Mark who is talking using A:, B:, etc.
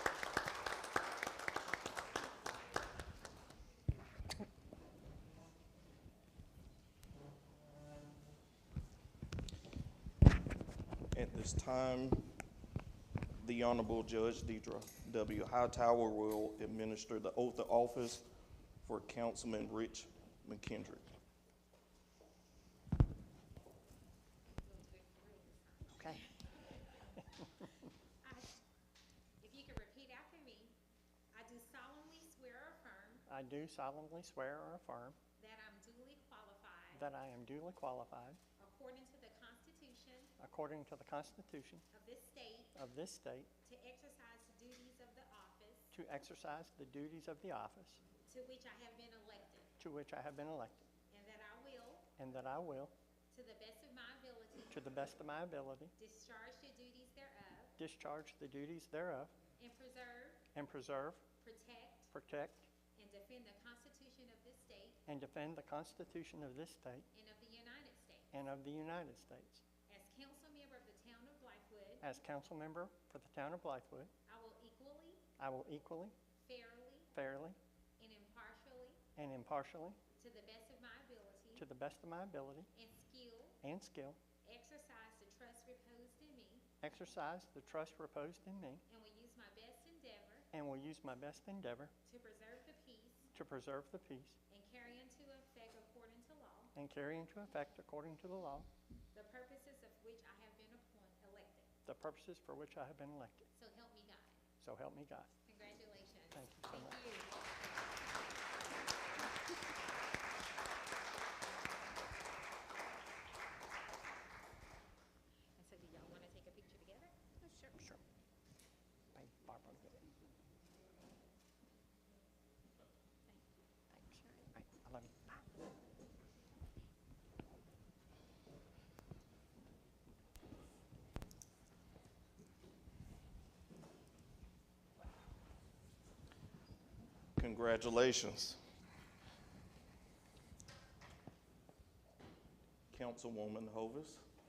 A: At this time, the Honorable Judge Deidre W. Hightower will administer the oath of office for Councilman Rich McKendrick.
B: Okay.
C: I- If you could repeat after me, I do solemnly swear or affirm
D: I do solemnly swear or affirm
C: that I'm duly qualified,
D: that I am duly qualified,
C: according to the Constitution
D: according to the Constitution
C: of this state,
D: of this state,
C: to exercise the duties of the office
D: to exercise the duties of the office
C: to which I have been elected,
D: to which I have been elected,
C: and that I will,
D: and that I will,
C: to the best of my ability,
D: to the best of my ability,
C: discharge the duties thereof,
D: discharge the duties thereof,
C: and preserve,
D: and preserve,
C: protect,
D: protect,
C: and defend the Constitution of this state
D: and defend the Constitution of this state
C: and of the United States.
D: and of the United States.
C: As council member of the town of Blythewood,
D: As council member for the town of Blythewood,
C: I will equally,
D: I will equally,
C: fairly,
D: fairly,
C: and impartially,
D: and impartially,
C: to the best of my
D: to
C: ability
D: the best of my ability
C: and skill,
D: and skill,
C: exercise the trust reposed in me,
D: exercise the trust reposed in me,
C: and will use my best endeavor
D: And will use my best endeavor
C: to preserve the peace
D: to preserve the peace
C: and carry into effect according to law
D: and carry into effect according to the law
C: the purposes of which I have been appoint- elected.
D: the purposes for which I have been elected.
C: So help me God.
D: So help me God.
C: Congratulations.
D: Thank you so much.
C: you. And so do y'all want to take a picture together? Sure.
D: Sure. Thank you, Barbara. Thanks. I love you. Bye.
A: Congratulations. Councilwoman Hovis,